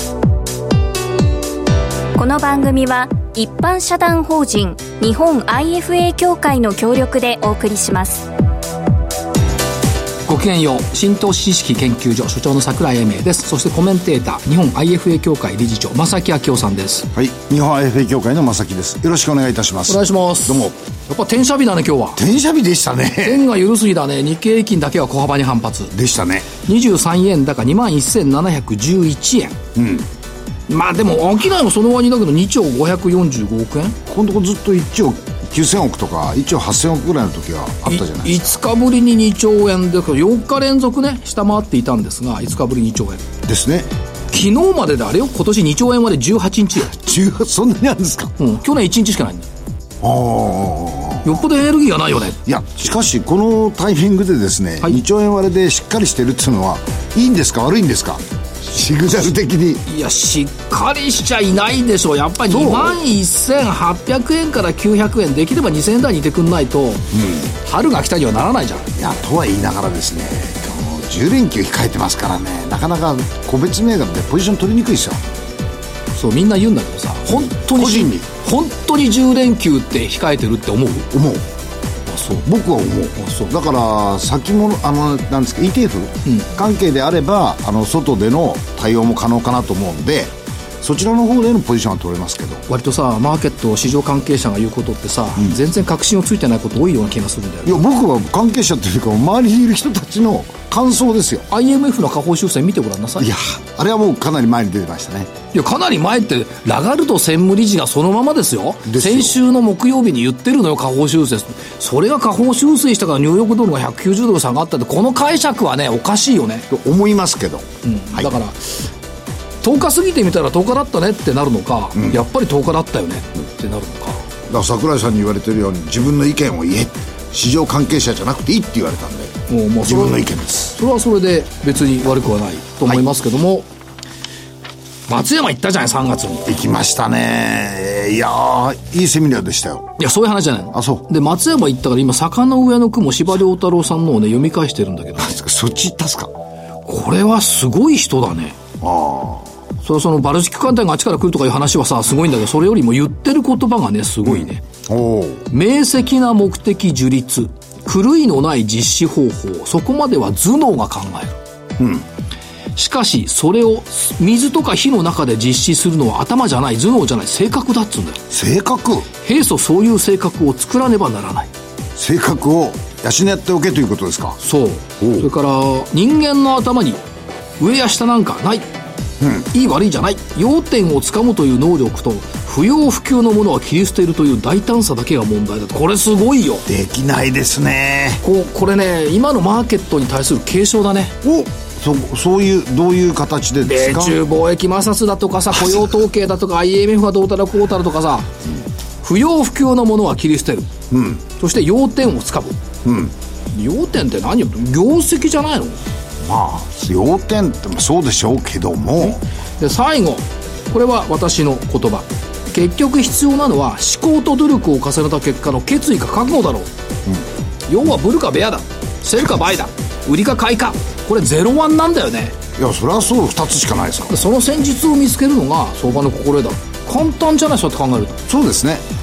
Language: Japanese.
この番組は一般社団法人日本 IFA 協会の協力でお送りしますごきげんよう新投資知識研究所所長の桜井英明ですそしてコメンテーター日本 IFA 協会理事長正木昭夫さんですはい、日本 IFA 協会の正木です。よろしくお願いいたします。お願いしますどうも。やっぱ転写日だね今日は転写日でしたね。円が緩すぎだね日経平均だけは小幅に反発でしたね。 23円高2万1711円まあでも商いもその割にだけど2兆545億円このとこずっと1兆9000億とか1兆8000億ぐらいの時はあったじゃないいです5日ぶりに2兆円で4日連続ね下回っていたんですが5日ぶり2兆円か。ですね。昨日までであれよ今年2兆円まで18日よ、 10そんなにあるんですか。うん、去年1日しかないんだよああ。よっぽどエネルギーがないよねいや、しかしこのタイミングでですね、はい2兆円割れでしっかりしてるっていうのはいいんですか悪いんですか。シグナル的に。いやしっかりしちゃいないでしょやっぱりそう2万1800円から900円できれば2000円台にいてくんないと、春が来たにはならないじゃんいや、とは言いながらですね、今日10連休控えてますからね、なかなか個別銘柄でポジション取りにくいですよ。そうみんな言うんだけどさ本当に個人に本当に10連休って控えてるって思う思う。あそう僕は思うあそうだから先もあのなんですか ETF、関係であればあの外での対応も可能かなと思うんでそちらの方でのポジションは取れますけど割とさマーケット市場関係者が言うことってさ、全然確信をついてないこと多いような気がするんだよいねや僕は関係者というか周りにいる人たちの感想ですよ IMF の下方修正見てごらんなさいいやあれはもうかなり前に出てましたねいやかなり前ってラガルド専務理事がそのままですよですよ先週の木曜日に言ってるのよ下方修正それが下方修正したからニューヨークドルが190ドル下がったってこの解釈はねおかしいよね、と思いますけど、はいだから10日過ぎてみたら10日だったねってなるのか、やっぱり10日だったよねってなるのかだから桜井さんに言われてるように自分の意見を言え市場関係者じゃなくていいって言われたんでもうもうそ自れは分の意見ですそれはそれで別に悪くはないと思いますけども、松山行ったじゃない3月にできましたねいやーいいセミナーでしたよいやそういう話じゃないのあそうで松山行ったから今坂の上の雲司馬遼太郎さんのをね読み返してるんだけどねそっち行ったっすかこれはすごい人だねそれはそのバルチック艦隊があっちから来るとかいう話はさすごいんだけどそれよりも言ってる言葉がねすごいね、おお明晰な目的樹立狂いのない実施方法そこまでは頭脳が考える、しかしそれを水とか火の中で実施するのは頭じゃない頭脳じゃない性格だっつうんだよ性格平素そういう性格を作らねばならない性格を養っておけということですかそうそおうれから人間の頭に上や下なんかない、いい悪いじゃない要点をつかむという能力と不要不急のものは切り捨てるという大胆さだけが問題だとこれすごいよできないですねこうこれね今のマーケットに対する警鐘だねおそそういうどういう形でです米か中貿易摩擦だとかさ雇用統計だとか IMF がどうたらこうたらとかさ不要不急のものは切り捨てる、そして要点をつかむ、要点って何よ業績じゃないのまあ要点ってもそうでしょうけどもで最後これは私の言葉結局必要なのは思考と努力を重ねた結果の決意か覚悟だろう、要はブルかベアだセルかバイだ売りか買いかこれゼロワンなんだよねいやそれはそう2つしかないですからその戦術を見つけるのが相場の心得だ簡単じゃないそうやって考えるそうですね